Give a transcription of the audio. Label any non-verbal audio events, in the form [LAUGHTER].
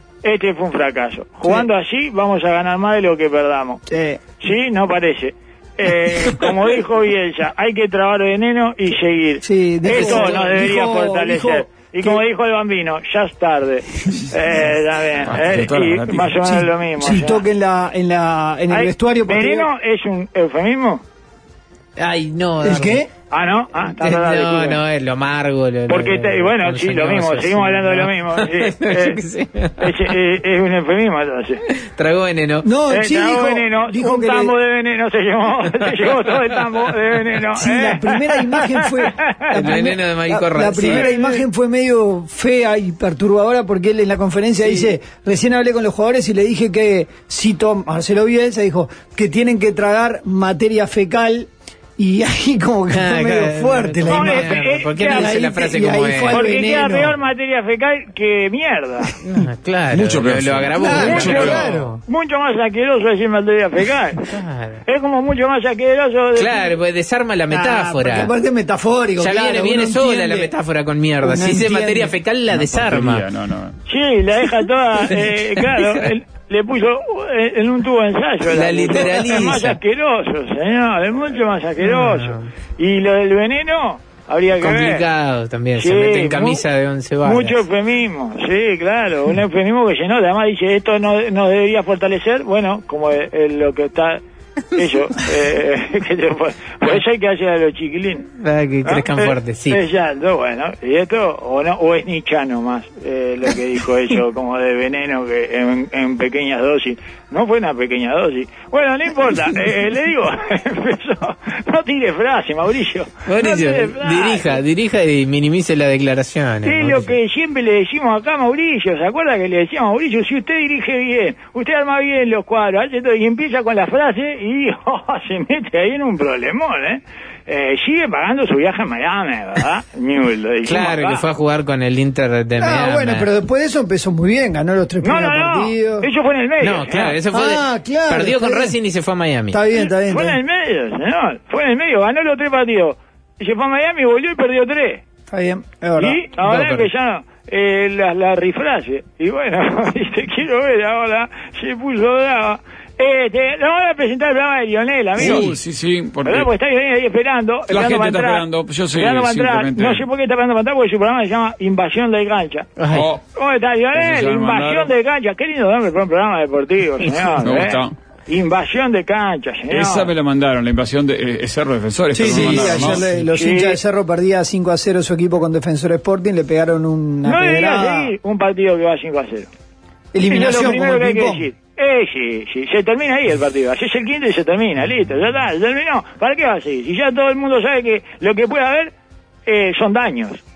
este fue un fracaso. Jugando así, vamos a ganar más de lo que perdamos. Sí. ¿Sí? No parece. [LAUGHS] Eh, como dijo Bielsa, hay que trabar veneno y seguir. Sí, dijo- Eso nos debería dijo- fortalecer. dijo- Y como dijo el bambino, ya es [LAUGHS] tarde. Eh, también, Ah, de eh, todas las y latas. más o menos Sí, lo mismo. sí, o sea. toque en, la, en, la, en el Ay, vestuario. porque- ¿Veneno es un eufemismo? Ay, no. ¿El Darwin. qué? Ah, no. Ah, está, está, Eh, está, No, disculpe. no, es lo amargo. lo- lo- Porque, te- y bueno, lo sí, lo enseñoso, mismo, sí, seguimos hablando de no. lo mismo. [LAUGHS] sí. [LAUGHS] Yo qué sé. Eh, es, eh, es un eufemismo, entonces. Tragó veneno. No, Eh, sí, tragó dijo, veneno, dijo un que le- tambo de veneno se llevó, [LAUGHS] se llevó todo el tambo de veneno. Sí, eh. la primera imagen fue. la [LAUGHS] El primer- veneno de Marie la- Corral, La, sí. primera Sí. imagen fue medio fea y perturbadora porque él en la conferencia dice: Recién hablé con los jugadores y le dije que, ah, cito Marcelo Bielsa, dijo que tienen que tragar materia fecal y [LAUGHS] ahí como que Ah, fue medio claro, fuerte la no, imagen. imagen. eh, ¿Por qué no Claro, dice la ahí- frase y como ahí es? fue- Porque queda veneno. peor materia fecal que mierda. [LAUGHS] Ah, claro, Mucho lo, peor. lo agravó. Claro, mucho, claro. claro. Mucho más asqueroso decir materia fecal. Claro. Es como mucho más asqueroso. decir- Claro, pues desarma la Ah, metáfora. porque aparte es metafórico. ya claro, viene, uno viene sola entiende. la metáfora con mierda. Uno Si dice entiende. materia fecal, la Una desarma. porquería, No, no. Sí, la deja [LAUGHS] toda, eh, claro, él le puso eh, en un tubo de ensayo. La puso. literaliza. Es más asqueroso, señor, es mucho más asqueroso. Y lo del veneno, habría que ver. Ah. Complicado también. se Sí, mete en mu- camisa de once varas. Mucho eufemismo, sí, claro, un eufemismo que llenó. Además dice, esto no, nos debería fortalecer, bueno, como eh, eh, lo que está... Eso, [LAUGHS] eh, que te- por eso hay que hacer a los chiquilín. Para Ah, que crezcan Eh, fuertes, sí. Exacto, bueno. ¿Y esto o no? ¿O es nichano más eh, lo que [LAUGHS] dijo eso, como de veneno que en, en pequeñas dosis? No fue una pequeña dosis. Bueno, no [LAUGHS] importa. eh, eh, le digo, [LAUGHS] empezó. No tire frase, Mauricio. No Mauricio, tire frase. dirija, dirija y minimice las declaraciones. Sí, Mauricio. lo que siempre le decimos acá a Mauricio, ¿se acuerda que le decíamos a Mauricio? Si usted dirige bien, usted arma bien los cuadros, hace todo, y empieza con la frase y [LAUGHS] oh, se mete ahí en un problemón, ¿eh? Eh, sigue pagando su viaje a Miami, [LAUGHS] ¿verdad? Newell, lo dijimos Claro, que acá. fue a jugar con el Inter de Ah, Miami. bueno, pero después de eso empezó muy bien, ganó los tres No, primeros no, no, partidos. eso fue en el medio. No, claro, señor. eso fue. de- Ah, claro, perdió está con bien. Racing y se fue a Miami. Está bien, está bien. Fue en está el bien. medio, señor, fue en el medio, ganó los tres partidos. Y se fue a Miami, volvió y perdió tres. Está bien, es verdad. Y ahora Doctor. empezaron eh, las la rifrases. Y bueno, [LAUGHS] y te quiero ver ahora, se puso brava. Este, le vamos a presentar el programa de Lionel, amigo. Sí, sí, sí. Porque... ¿Verdad? Porque está Lionel ahí esperando. esperando gente está para entrar, esperando, yo sé, esperando para entrar. simplemente- No sé por qué está esperando para entrar, porque su programa se llama Invasión de Cancha. Ay, Oh, ¿Cómo está Eso Lionel? ya me Invasión mandaron. de Cancha. Qué lindo nombre para un [LAUGHS] programa deportivo, señor. Me ¿eh? gusta. Invasión de Cancha, señor. esa me la mandaron, la invasión de eh, Cerro Defensores. Sí, pero me sí, mandaron, ayer ¿no? le- los Sí. hinchas de Cerro perdía 5 a 0 su equipo con Defensor Sporting, le pegaron una No le digas pedrada. ahí un partido que va 5 a 0. Eliminación Eso es lo primero como el que hay que ping-pong. decir. [LAUGHS] Eh, sí, sí, se termina ahí el partido. Así es el quinto y se termina, listo, ya está, se terminó. ¿Para qué va a seguir? Si ya todo el mundo sabe que lo que puede haber eh, son daños.